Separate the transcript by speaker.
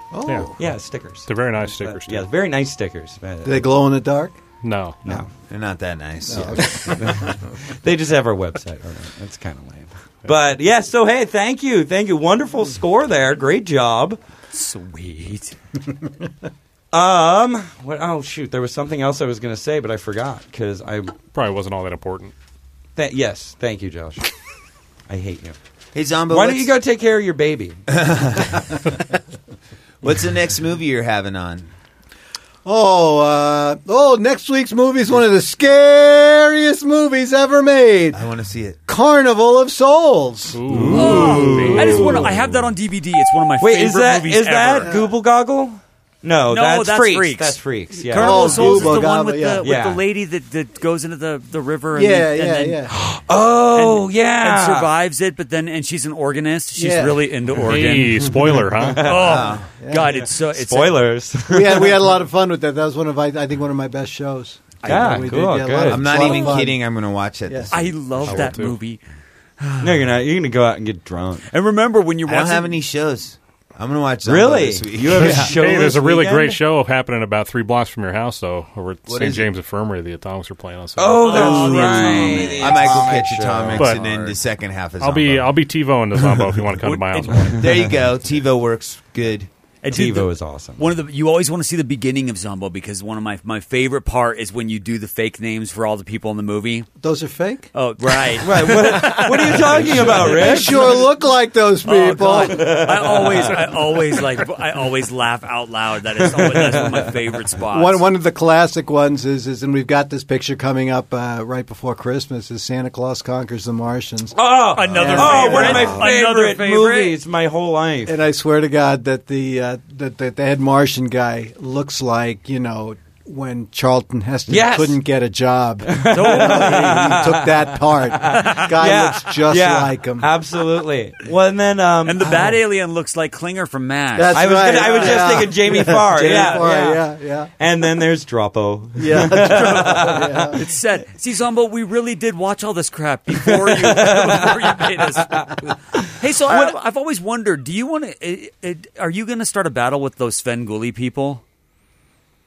Speaker 1: Oh.
Speaker 2: Yeah.
Speaker 3: yeah, stickers.
Speaker 2: They're very nice stickers.
Speaker 3: Yeah, very nice stickers.
Speaker 1: Do they glow in the dark?
Speaker 2: No,
Speaker 3: no,
Speaker 4: they're not that nice.
Speaker 3: they just have our website. All right, that's kind of lame. But yeah, so hey, thank you, thank you. Wonderful score there. Great job.
Speaker 5: Sweet.
Speaker 3: Um. What, oh shoot, there was something else I was going to say, but I forgot because I
Speaker 2: probably wasn't all that important.
Speaker 3: That yes, thank you, Josh. I hate you.
Speaker 4: Hey, Zombo,
Speaker 3: Why don't
Speaker 4: what's-
Speaker 3: you go take care of your baby?
Speaker 4: What's the next movie you're having on?
Speaker 1: Oh, uh, oh! Next week's movie is one of the scariest movies ever made. I
Speaker 4: want to see it.
Speaker 1: Carnival of Souls.
Speaker 5: Oh, I just want to. I have that on DVD. It's one of my
Speaker 3: Wait,
Speaker 5: favorite
Speaker 3: is that
Speaker 5: movies
Speaker 3: is that
Speaker 5: ever.
Speaker 3: Google Goggle? No,
Speaker 5: no,
Speaker 3: that's, freaks. That's freaks. Yeah.
Speaker 5: Carnival of Souls is the one with,
Speaker 3: yeah.
Speaker 5: the, with the lady that, that goes into the, the river. And
Speaker 3: Yeah,
Speaker 5: then,
Speaker 3: yeah,
Speaker 5: and then,
Speaker 3: yeah. Oh,
Speaker 5: and,
Speaker 3: yeah.
Speaker 5: and survives it. But then, and she's an organist. She's
Speaker 1: Yeah.
Speaker 5: really into
Speaker 1: Hey,
Speaker 5: organ.
Speaker 1: spoiler, huh?
Speaker 5: oh
Speaker 1: Yeah.
Speaker 5: God, it's so it's
Speaker 3: Spoilers.
Speaker 1: we had we had a lot of fun with that. That was one of I, I think one of my best shows. I, we did get a lot of-
Speaker 4: I'm
Speaker 1: a
Speaker 4: not
Speaker 1: lot of
Speaker 4: even
Speaker 1: fun.
Speaker 4: kidding. I'm going to watch it.
Speaker 1: Yeah.
Speaker 4: this
Speaker 1: I
Speaker 4: week.
Speaker 1: love
Speaker 4: will
Speaker 1: that
Speaker 4: too.
Speaker 5: movie.
Speaker 3: no, you're not. You're gonna go out and get drunk.
Speaker 5: And remember when you're
Speaker 4: I don't
Speaker 3: watching-
Speaker 4: have any shows. I'm going to watch Zombo
Speaker 3: Really?
Speaker 4: this week.
Speaker 3: You have a
Speaker 4: Yeah.
Speaker 3: show
Speaker 2: Hey, there's a
Speaker 3: this
Speaker 2: really
Speaker 3: weekend?
Speaker 2: great show happening about three blocks from your house, though, over at
Speaker 4: What
Speaker 2: St.
Speaker 4: is it?
Speaker 2: James Infirmary. The Atomics are playing on Saturday.
Speaker 4: Oh, that's Oh, the right. Atomics. I might go catch
Speaker 2: show.
Speaker 4: Atomics
Speaker 2: But-
Speaker 4: and then the second half is
Speaker 2: I'll be I'll be TiVo and the Zombo if you want to come to my house. one.
Speaker 4: There you go. TiVo works good.
Speaker 5: And dude, the- One of the you always want to see the beginning of Zombo because one of my my favorite part is when you do the fake names for all the people in the movie.
Speaker 1: Those are fake.
Speaker 5: Oh right,
Speaker 1: Right, what- what are you talking
Speaker 3: Oh,
Speaker 1: about, Rick? They sure look like those
Speaker 5: Oh,
Speaker 1: people.
Speaker 5: God. I always, I always like, I always laugh out loud. That is always, that's one of my favorite spots.
Speaker 1: One one of the classic ones is is and we've got this picture coming up uh, right before Christmas is Santa Claus conquers the Martians.
Speaker 3: Oh,
Speaker 5: another
Speaker 3: oh, one of
Speaker 5: favorite.
Speaker 3: my favorite,
Speaker 5: Another favorite.
Speaker 3: movies my whole life.
Speaker 1: And I swear to God that the uh, that, that the head Martian guy looks like you know when Charlton Heston
Speaker 3: Yes.
Speaker 1: couldn't get a job. He took that part. Guy
Speaker 3: Yeah.
Speaker 1: looks just
Speaker 3: Yeah.
Speaker 1: like him.
Speaker 3: Absolutely. Well, and then um,
Speaker 5: and the bad alien looks like Klinger from Mash.
Speaker 1: That's
Speaker 3: I was
Speaker 1: right.
Speaker 3: gonna, I was just
Speaker 1: Yeah.
Speaker 3: thinking Jamie
Speaker 1: Yeah.
Speaker 3: Farr.
Speaker 1: Jamie
Speaker 3: yeah,
Speaker 1: Farr,
Speaker 3: yeah,
Speaker 1: Oh, yeah, yeah.
Speaker 3: And then there's Droppo.
Speaker 1: Yeah.
Speaker 5: it's sad. See, Zombo, we really did watch all this crap before you, before you made us. Hey, so I, I've always wondered: Do you want to? Are you going to start a battle with those Svengoolie people?